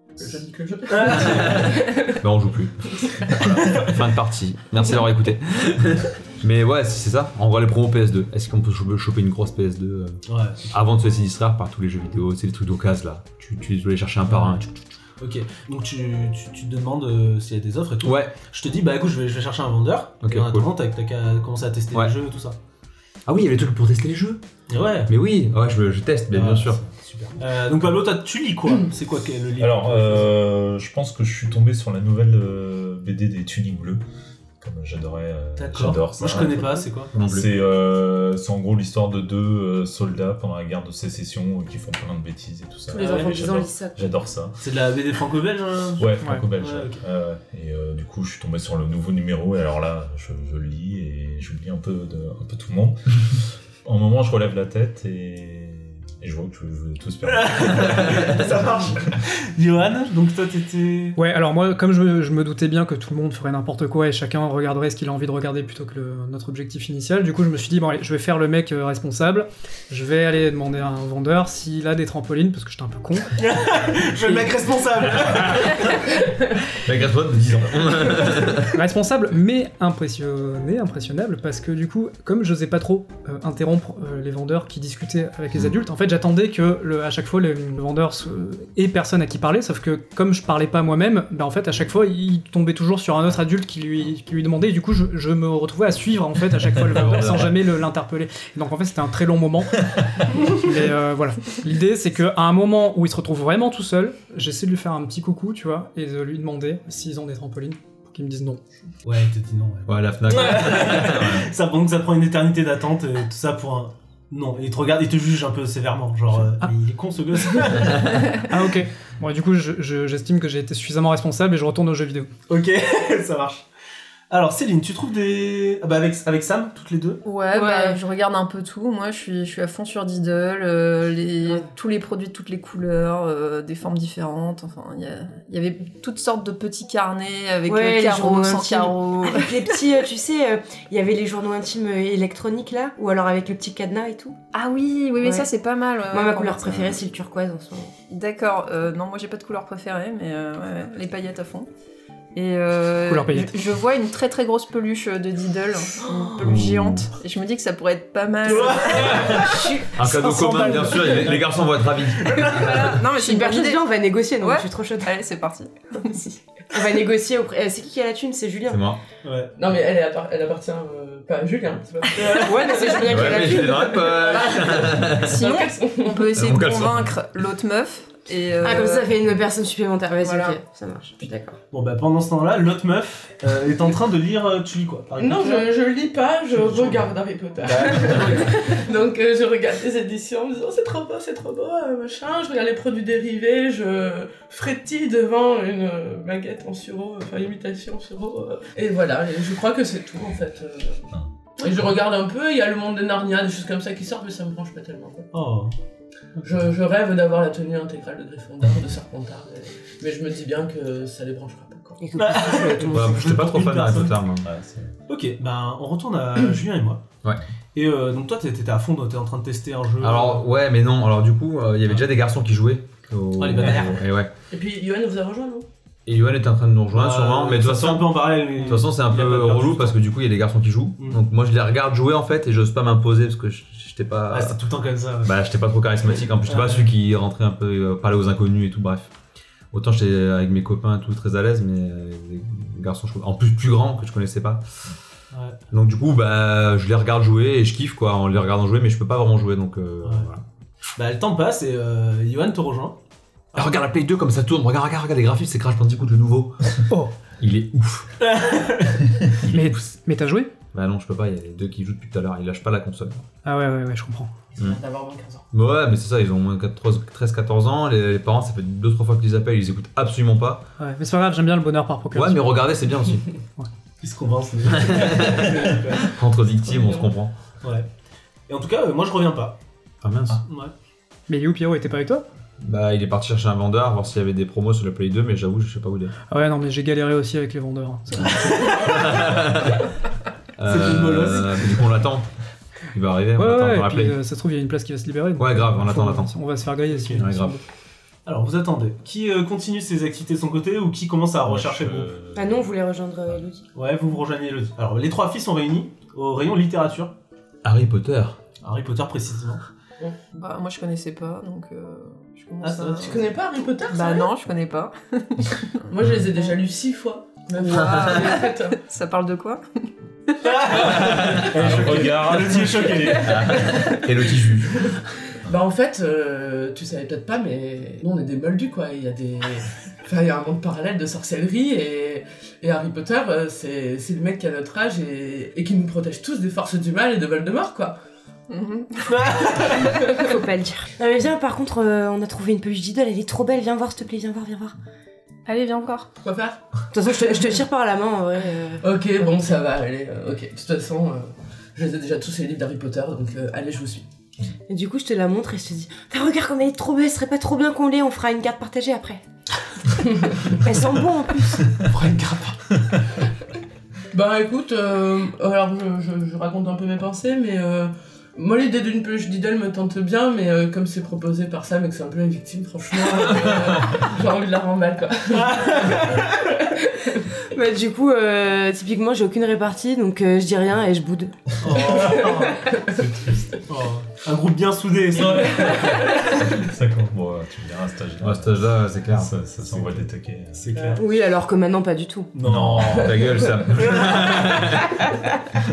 Je dis que je. Ben on joue plus. Voilà. Fin de partie. Merci d'avoir écouté. Mais ouais, c'est ça. On voit les promos PS2. Est-ce qu'on peut cho- choper une grosse PS2 euh, ouais. avant de se laisser distraire par tous les jeux vidéo C'est les trucs d'occasion là. Tu, tu dois les chercher un par un. Tu- tu- Ok, donc tu, tu, tu te demandes euh, s'il y a des offres et tout. Ouais. Je te dis, bah écoute, je vais, je vais chercher un vendeur. Ok, et en cool. attendant, t'as t'as qu'à commencer à tester Ouais. les jeux et tout ça. Ah oui, il y a les trucs pour tester les jeux. Et ouais. Mais oui, ouais, je, je teste, mais bien Ah, sûr. c'est Super. Euh, donc Pablo, toi, tu lis quoi C'est quoi que- le livre Alors, euh, je pense que je suis tombé sur la nouvelle euh, BD des Tuniques Bleues. Comme j'adorais. euh, D'accord. J'adore Moi, je ça. connais pas, c'est quoi Non plus. C'est euh, c'est en gros l'histoire de deux euh, soldats pendant la guerre de sécession euh, qui font plein de bêtises et tout ça. Tous les Ah ouais, enfants mais de 10 ans j'adore. lisent ça. J'adore ça. C'est de la BD franco-belge hein Ouais, franco-belge. Ouais, ok. Euh, et euh, du coup, je suis tombé sur le nouveau numéro. Et alors là, je, je le lis et j'oublie un peu, de, un peu tout le monde. en un moment, je relève la tête et, et je vois que vous avez tous perdu. Ça marche Johan, donc toi, t'étais. Ouais, alors moi, comme je, je me doutais bien que tout le monde ferait n'importe quoi et chacun regarderait ce qu'il a envie de regarder plutôt que le- notre objectif initial, du coup je me suis dit, bon allez, je vais faire le mec euh, responsable, je vais aller demander à un vendeur s'il a des trampolines, parce que j'étais un peu con. Je suis le mec responsable La grâce bonne de 10 ans. responsable, mais impressionné, impressionnable, parce que du coup, comme j'osais pas trop euh, interrompre euh, les vendeurs qui discutaient avec les adultes, en fait j'attendais que le- à chaque fois le, le vendeur se- ait personne à qui parler, sauf que comme je parlais pas moi-même, ben en fait à chaque fois il tombait toujours sur un autre adulte qui lui, qui lui demandait, et du coup je, je me retrouvais à suivre en fait à chaque fois le vendeur sans jamais le- l'interpeller. Donc en fait c'était un très long moment. Mais euh, voilà. L'idée, c'est qu'à un moment où il se retrouve vraiment tout seul, j'essaie de lui faire un petit coucou, tu vois, et de lui demander s'ils ont des trampolines, pour qu'ils me disent non. Ouais, t'as dit non, ouais. Ouais, la Fnac. ça, donc ça prend une éternité d'attente, euh, tout ça pour un. Non, il te regarde, il te juge un peu sévèrement. Genre, euh, Ah. il est con ce gosse. Ah ok. Bon, et du coup, je- je- j'estime que j'ai été suffisamment responsable et je retourne aux jeux vidéo. Ok, ça marche. Alors Céline, tu trouves des... Ah bah avec, avec Sam, toutes les deux Ouais, bah, je regarde un peu tout. Moi, je suis, je suis à fond sur Diddle, euh, les, tous les produits de toutes les couleurs, euh, des formes différentes. Enfin, il y, a- il y avait toutes sortes de petits carnets avec Ouais, euh, les carreaux, journaux sans intimes. carreaux. Avec les petits, euh, tu sais, euh, il y avait les journaux intimes euh, électroniques là, ou alors avec le petit cadenas et tout. Ah oui, oui, oui, Ouais. ça c'est pas mal. ouais, Moi, ma ouais, couleur Euh, ça- préférée, c'est le turquoise en ce moment. D'accord, euh, non, moi j'ai pas de couleur préférée, mais euh, ouais, ouais, les paillettes à fond. Et euh, Couleur paillettes. Je, je vois une très très grosse peluche euh, de Diddle, une peluche Mmh. géante, et je me dis que ça pourrait être pas mal. Un cadeau 500 commun, balles. bien sûr. Les les garçons vont être ravis. Voilà. Non, mais Je suis hyper bonne chaude, idée. on va négocier, non Ouais. Je suis trop chaude. Allez, c'est parti. On va négocier auprès. euh, C'est qui qui a la thune C'est Julien. C'est moi. Ouais. Non, mais elle, est appar- elle appartient euh, pas à Julien. c'est pas- Ouais, mais c'est Julien Ouais, qui mais a la je l'ai thune. dans la poche. Sinon, on peut essayer Mon de caleçon. convaincre l'autre meuf. Et, euh, Ah, comme ça, ça fait une personne supplémentaire. Vas-y, Voilà. ok, ça marche. Je suis d'accord. Bon bah pendant ce temps-là, l'autre meuf euh, est en train de lire euh, Tu lis quoi par Ah, Non, exemple. je, je lis pas, je regarde Harry Potter. Donc euh, je regarde les éditions en me disant c'est trop beau, c'est trop beau, euh, machin. Je regarde les produits dérivés, je frétille devant une euh, baguette en sureau, enfin imitation sureau. euh, et voilà, et je crois que c'est tout en fait. euh. Et je regarde un peu, il y a le monde de Narnia, des choses comme ça qui sortent, mais ça me branche pas tellement. quoi. Oh. Je, je rêve d'avoir la tenue intégrale de Gryffondor, de Serpentard, mais, mais je me dis bien que ça les branchera pas. Quoi. Écoute, Bah. tout le monde Bah, s'en Je suis pas trop fan d'Harry Potter, moi. Ouais, c'est- Ok, bah on retourne à Julien et moi. Ouais. Et euh, donc toi t'étais t'étais à fond, t'étais en train de tester un jeu. Alors, ouais, mais non. Alors, du coup, euh, il y avait déjà des garçons qui jouaient. Au... Oh, les bananes. Et ouais. Et puis Yoann vous a rejoint, non Et Johan est en train de nous Ah, rejoindre sûrement, mais de toute C'est Bah, un façon, peu en parallèle. mais- de toute façon, c'est un il y a pas peu de perte relou de parce que du coup, il y a des garçons qui jouent. Mm. Donc moi, je les regarde jouer en fait et j'ose pas m'imposer parce que je- j'étais pas. Ah, c'était tout le temps comme ça. ouais. Bah, j'étais pas trop charismatique. En plus, j'étais Ouais. pas celui qui rentrait un peu, euh, parlait aux inconnus et tout. Bref. Autant j'étais avec mes copains et tout très à l'aise, mais euh, les garçons, je- en plus plus grands que je connaissais pas. Ouais. Donc du coup, bah, je les regarde jouer et je kiffe quoi en les regardant jouer, mais je peux pas vraiment jouer donc. euh, Ouais. voilà. Bah, le temps passe et euh, Johan te rejoint. Ah, regarde la Play 2 comme ça tourne. Regarde, regarde, regarde les graphismes, c'est Crash Bandicoot le nouveau. Oh. Il est ouf. Il est Mais, ouf. mais t'as joué Bah non, je peux pas. Il y a les deux qui jouent depuis tout à l'heure. Ils lâchent pas la console. Ah ouais, ouais, ouais, je comprends. Ça va d'avoir moins de 15 ans. Mais ouais, mais c'est ça. Ils ont moins 13-14 ans. Les, les parents, ça fait 2-3 fois qu'ils les appellent, ils les écoutent absolument pas. Ouais, mais c'est pas grave, j'aime bien le bonheur par Ouais, procuration. mais regardez, c'est bien aussi. Il se convainc. mais- Entre victimes, on se comprend. ouais. Et en tout cas, euh, moi je reviens pas. Ah mince. Ouais. Mais You Pierrot était pas avec toi Bah, il est parti chercher un vendeur, voir s'il y avait des promos sur la Play 2, mais j'avoue, je sais pas où il est. Ah ouais, non, mais j'ai galéré aussi avec les vendeurs. plus molos. mais Euh, Du coup, on l'attend. Il va arriver, Ouais, on l'attend ouais, pour et la puis Play. euh, ça se trouve, il y a une place qui va se libérer. donc Ouais, grave, on faut- attend, on attend. On va se faire griller. si- Ouais, grave. Alors vous attendez. Qui euh, continue ses activités de son côté ou qui commence à rechercher le groupe Ah non, on voulait rejoindre euh, Elodie. Ouais, vous vous rejoignez Elodie. Alors les trois filles sont réunies au rayon littérature. Harry Potter. Harry Potter précisément. Bah, moi je connaissais pas, donc euh, je commence Ah, ça à- va, Tu connais pas Harry Potter Bah sérieux non, je connais pas. Moi, je les ai déjà lus 6 fois. Même Wow. pas, mais en fait, hein. Ça parle de quoi Ah, Alors, Ah, regarde. Elodie est choquée. Et le tissu. Bah en fait, euh, tu savais peut-être pas, mais nous on est des moldus quoi. Il y a des, enfin il y a un monde parallèle de sorcellerie et, et Harry Potter, euh, c'est c'est le mec qui a notre âge et, et qui nous protège tous des forces du mal et de Voldemort quoi. Mhm. Faut pas le dire. Non mais viens, par contre, euh, on a trouvé une peluche d'idole, elle est trop belle, viens voir s'il te plaît, viens voir, viens voir. Allez, viens encore. Quoi faire De toute façon, je te, je te tire par la main en vrai. euh. Ok, bon ça va, allez. euh, ok, de toute façon, euh, je les ai déjà tous les livres d'Harry Potter, donc euh, allez je vous suis. Et du coup, je te la montre et je te dis Putain, Regarde comme elle est trop belle, ce serait pas trop bien qu'on l'ait, on fera une carte partagée après. elle sent bon en plus. Bah écoute, euh, alors je, je- je raconte un peu mes pensées, mais euh, moi l'idée d'une peluche d'idole me tente bien, mais euh, comme c'est proposé par Sam et que c'est un peu la victime, franchement, euh, j'ai envie de la remballe quoi. Bah, du coup, euh, typiquement, j'ai aucune répartie, donc euh, je dis rien et je boude. Oh. Oh. Un groupe bien soudé. ça. Ça compte. Bon, tu me diras à cet âge-là. À cet âge-là, c'est clair. Ça, ça s'envoie des taquets. C'est clair. Oui, alors que maintenant, pas du tout. Non. Oh, Ta gueule, ça.